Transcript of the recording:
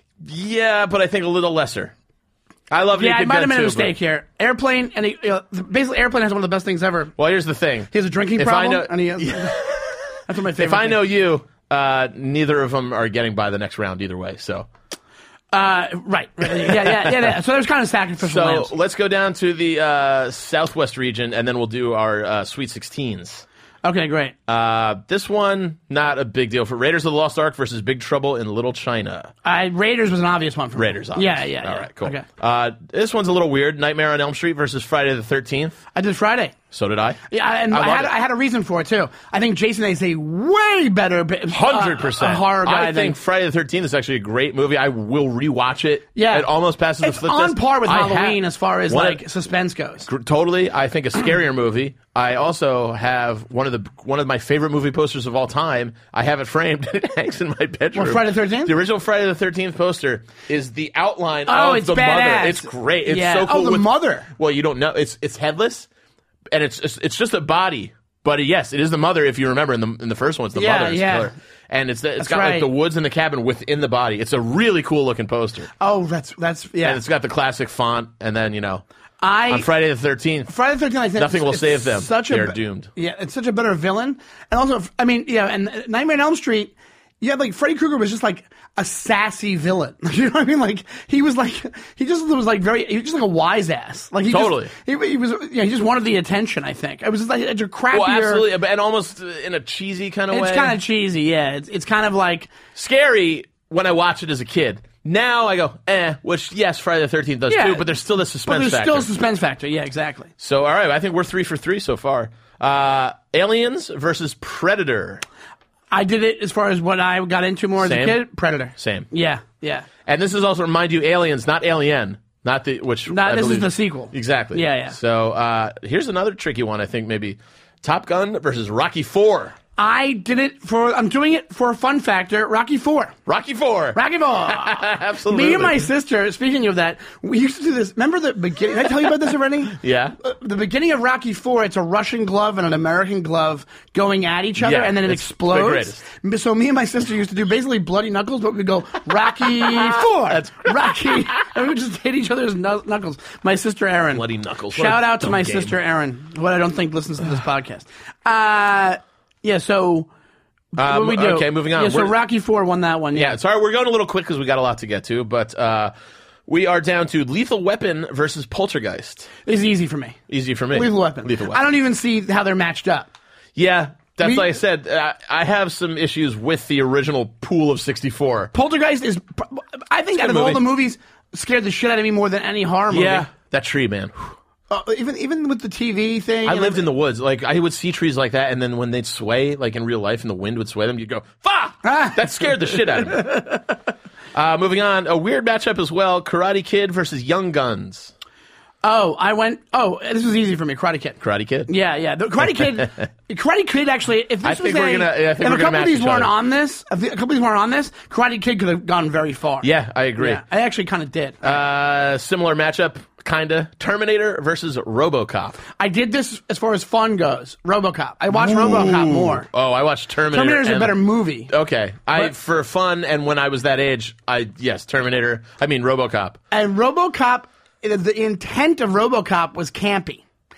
Yeah, but I think a little lesser. I love Yeah, Naked I might Gun have made a too, but- mistake here. Airplane and it, you know, basically Airplane has one of the best things ever. Well, here's the thing. He has a drinking If I problem, know- and he has, that's what my favorite. if I thing. know you, uh, neither of them are getting by the next round either way. So, uh, right, right, yeah, yeah, yeah, yeah. So there's kind of sacrificial. so lambs. let's go down to the uh, Southwest region, and then we'll do our uh, Sweet 16s. Okay, great. Uh, this one, not a big deal for Raiders of the Lost Ark versus Big Trouble in Little China. I, Uh, Raiders was an obvious one for me. Raiders, obviously. Yeah, yeah. All yeah. right, cool. Okay. Uh, this one's a little weird. Nightmare on Elm Street versus Friday the 13th. I did Friday. So did I. Yeah, and I, love had it. I had a reason for it too. I think Jason is a way better Hundred percent uh, horror guy I than- think Friday the Thirteenth is actually a great movie. I will rewatch it. yeah, it almost passes the It's flip on test. par with I ha- Halloween as far as One of- like suspense goes. gr- totally. I think a scarier movie. I also have one of the one of my favorite movie posters of all time. I have it framed. and It hangs in my bedroom. What, Friday the 13th? The original Friday the Thirteenth poster is the outline Oh, of it's the badass. mother. It's great. It's Yeah. so cool. Oh, the with- mother. Well, you don't know. It's it's headless, and it's it's, it's just a body. But uh, yes, it is the mother. If you remember in the in the first one, it's the Yeah, mother. It's the yeah. killer. And it's it's That's got right. like the woods and the cabin within the body. It's a really cool looking poster, Oh, that's that's yeah. and it's got the classic font. And then you know, I on Friday the Thirteenth, Friday the Thirteenth. I think Nothing will it's save them. Such a They are be- doomed. Yeah, it's such a better villain, and also, I mean, yeah, and Nightmare on Elm Street. You had like Freddy Krueger was just like a sassy villain. You know what I mean? Like he was like he just was like very he was just like a wise ass. Like he just- Totally. he, he was yeah he just wanted the attention. I think it was just like it's a crappier. well, absolutely, but- and almost uh, in a cheesy kind of way. It's kind of cheesy. Yeah, it's it's kind of like scary when I watch it as a kid. Now I go, eh, which yes, Friday the Thirteenth does Yeah. too, but there's still the but suspense there's factor. still suspense factor. Yeah, exactly. so all right, I think we're three for three so far. Uh, Aliens versus Predator, I did it as far as what I got into more Same. as a kid. Predator. same. Yeah, yeah. And this is also remind you, Aliens, not Alien, not the which. No, I this is believe- the sequel. Exactly. Yeah, yeah. So uh, here's another tricky one. I think maybe Top Gun versus Rocky Four. I did it for I'm doing it for a fun factor. Rocky Four. Rocky Four. Rocky Four. Absolutely. Me and my sister. Speaking of that, we used to do this. Remember the beginning? Did I tell you about this already? Yeah. Uh, The beginning of Rocky Four. It's a Russian glove and an American glove going at each other, Yeah, and then it it's the explodes. greatest. M- So me and my sister used to do basically bloody knuckles, but we go Rocky Four. That's- Rocky, and we just hit each other's knu- knuckles. My sister Erin. Bloody knuckles. What Shout a out to dumb my game. sister Erin, who I don't think listens to this podcast. Uh, yeah. So. Um, What we do? Okay, moving on. Yeah, so We're- Rocky Four won that one. Yeah, sorry, we're going a little quick because we got a lot to get to, but uh, we are down to Lethal Weapon versus Poltergeist. It's easy for me. Easy for me. Lethal weapon. Lethal Weapon. I don't even see how they're matched up. yeah, that's We- like I said. Uh, I have some issues with the original pool of '64. Poltergeist is, pr- I think, out of good all movie. the movies, scared the shit out of me more than any horror movie. Yeah, that tree, man. Uh, even even with the TV thing. I and lived everything. in the woods. Like I would see trees like that, and then when they'd sway, like in real life, and the wind would sway them, you'd go, "Fa!" Ah. That scared the shit out of me. Uh, moving on, a weird matchup as well: Karate Kid versus Young Guns. Oh, I went. Oh, this was easy for me. Karate Kid. Karate Kid. Yeah, yeah. The Karate Kid. Karate Kid actually. If this I was think a, we're gonna- yeah, I if think we're a gonna couple of match these each weren't other. on this, if the- a couple of these weren't on this, Karate Kid could have gone very far. Yeah, I agree. Yeah, I actually kind of did. Uh, similar matchup, kinda. Terminator versus RoboCop. I did this as far as fun goes. RoboCop. I watched RoboCop more. Oh, I watched Terminator. Terminator's a and- Uh, better movie. Okay, I But- for fun and when I was that age, I yes, Terminator. I mean RoboCop. And RoboCop, the- the intent of RoboCop was campy.